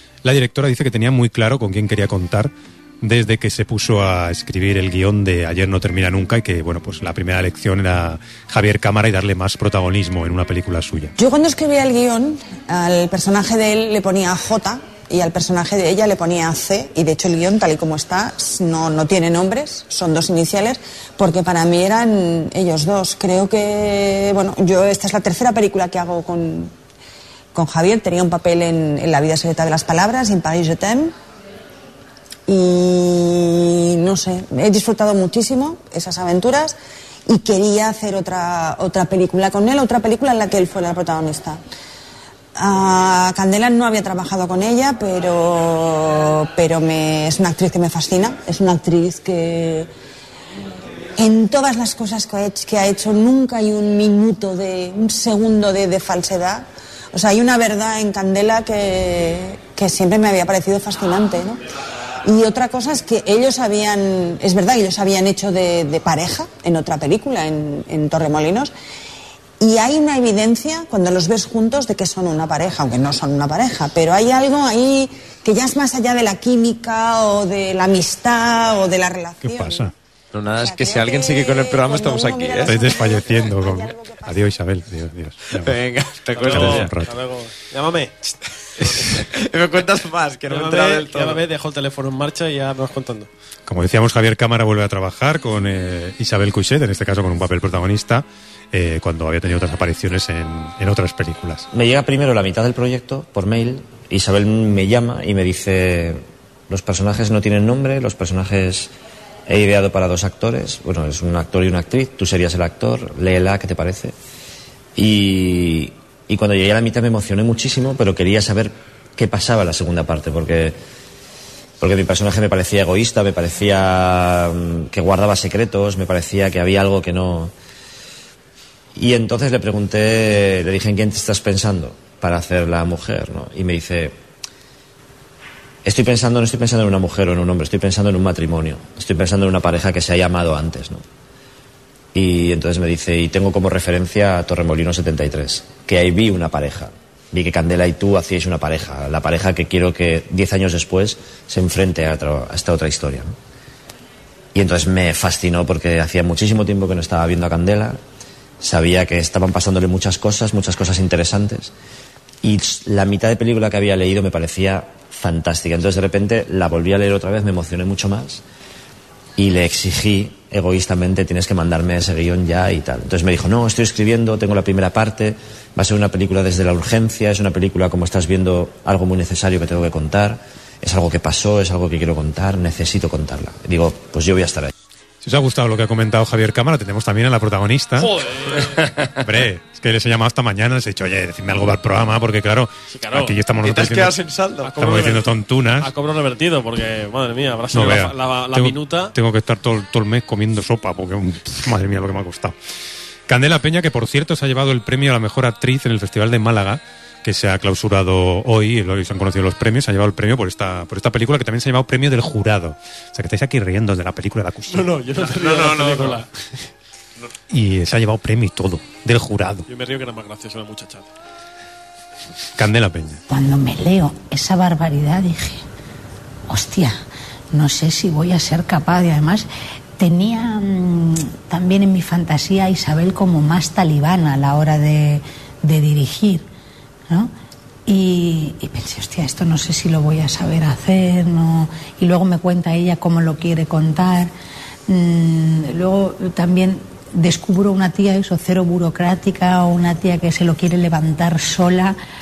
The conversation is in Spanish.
la directora dice que tenía muy claro con quién quería contar desde que se puso a escribir el guión de Ayer no termina nunca y que, bueno, pues la primera elección era Javier Cámara y darle más protagonismo en una película suya. Yo cuando escribía el guión, al personaje de él le ponía J y al personaje de ella le ponía C. Y de hecho el guión, tal y como está, no, no tiene nombres, son dos iniciales, porque para mí eran ellos dos. Creo que, bueno, yo esta es la tercera película que hago con, con Javier. Tenía un papel en, en La vida secreta de las palabras, en Paris Je t'aime. Y no sé, he disfrutado muchísimo esas aventuras y quería hacer otra, otra película con él, otra película en la que él fuera el protagonista. Ah, Candela no había trabajado con ella, pero, pero me- es una actriz que me fascina, es una actriz que en todas las cosas que ha hecho, que ha hecho nunca hay un minuto, de un segundo de, de falsedad. O sea, hay una verdad en Candela que, que siempre me había parecido fascinante, ¿no? Y otra cosa es que ellos habían, es verdad, ellos habían hecho de, de pareja en otra película, en, en Torremolinos, y hay una evidencia cuando los ves juntos de que son una pareja, aunque no son una pareja, pero hay algo ahí que ya es más allá de la química o de la amistad o de la relación. ¿Qué pasa? No, nada, es que si alguien sigue con el programa estamos aquí, ¿eh? Estáis desfalleciendo. con- Adiós, Isabel. Adiós, adiós. Venga, te Hasta cuento. luego, un rato. Llámame. me cuentas más, que no me he enterado del todo. Llámame, dejo el teléfono en marcha y ya me vas contando. Como decíamos, Javier Cámara vuelve a trabajar con eh, Isabel Cuchet, en este caso con un papel protagonista, eh, cuando había tenido otras apariciones en, en otras películas. Me llega primero la mitad del proyecto por mail. Isabel me llama y me dice: Los personajes no tienen nombre, los personajes he ideado para dos actores. Bueno, es un actor y una actriz. Tú serías el actor, léela, ¿qué te parece? Y, y cuando llegué a la mitad me emocioné muchísimo, pero quería saber qué pasaba en la segunda parte, porque, porque mi personaje me parecía egoísta, me parecía mm, que guardaba secretos, me parecía que había algo que no. Y entonces le pregunté, le dije, ¿en quién te estás pensando para hacer la mujer? ¿no? Y me dice, estoy pensando, no estoy pensando en una mujer o en un hombre, estoy pensando en un matrimonio, estoy pensando en una pareja que se haya amado antes. ¿no? Y entonces me dice, y tengo como referencia a Torremolino 73, que ahí vi una pareja. Vi que Candela y tú hacíais una pareja, la pareja que quiero que 10 años después se enfrente a, otra- a esta otra historia. ¿no? Y entonces me fascinó porque hacía muchísimo tiempo que no estaba viendo a Candela, sabía que estaban pasándole muchas cosas, muchas cosas interesantes, y s- la mitad de película que había leído me parecía fantástica. Entonces de repente la volví a leer otra vez, me emocioné mucho más, y le exigí egoístamente, tienes que mandarme ese guión ya y tal. Entonces me dijo, no, estoy escribiendo, tengo la primera parte, va a ser una película desde la urgencia, es una película como estás viendo, algo muy necesario que tengo que contar, es algo que pasó, es algo que quiero contar, necesito contarla. Digo, pues yo voy a estar ahí. Si os ha gustado lo que ha comentado Javier Cámara, tenemos también a la protagonista. Hombre, es que les he llamado hasta mañana, les he dicho, oye, decidme algo para el programa, porque claro, claro. aquí estamos Y te nosotros has quedado sin saldo. Estamos diciendo tontunas. A cobro revertido, porque, madre mía, habrá No sido la, vea. la- la tengo, minuta. Tengo que estar todo, todo el mes comiendo sopa, porque um, madre mía lo que me ha costado. Candela Peña, que por cierto se ha llevado el premio a la mejor actriz en el Festival de Málaga, que se ha clausurado hoy, hoy se han conocido los premios, se ha llevado el premio por esta, por esta película, que también se ha llevado premio del jurado. O sea, que estáis aquí riendo de la película de No, la no, yo no te río de la película. Y se ha llevado premio y todo, del jurado. Yo me río que era más gracioso la muchacha. Candela Peña. Cuando me leo esa barbaridad dije, hostia, no sé si voy a ser capaz. Y además tenía mm, también en mi fantasía a Isabel como más talibana a la hora de, de dirigir, ¿no? Y, y pensé, hostia, esto no sé si lo voy a saber hacer, ¿no? Y luego me cuenta ella cómo lo quiere contar. Mm, luego también descubro una tía eso, cero burocrática, o una tía que se lo quiere levantar sola.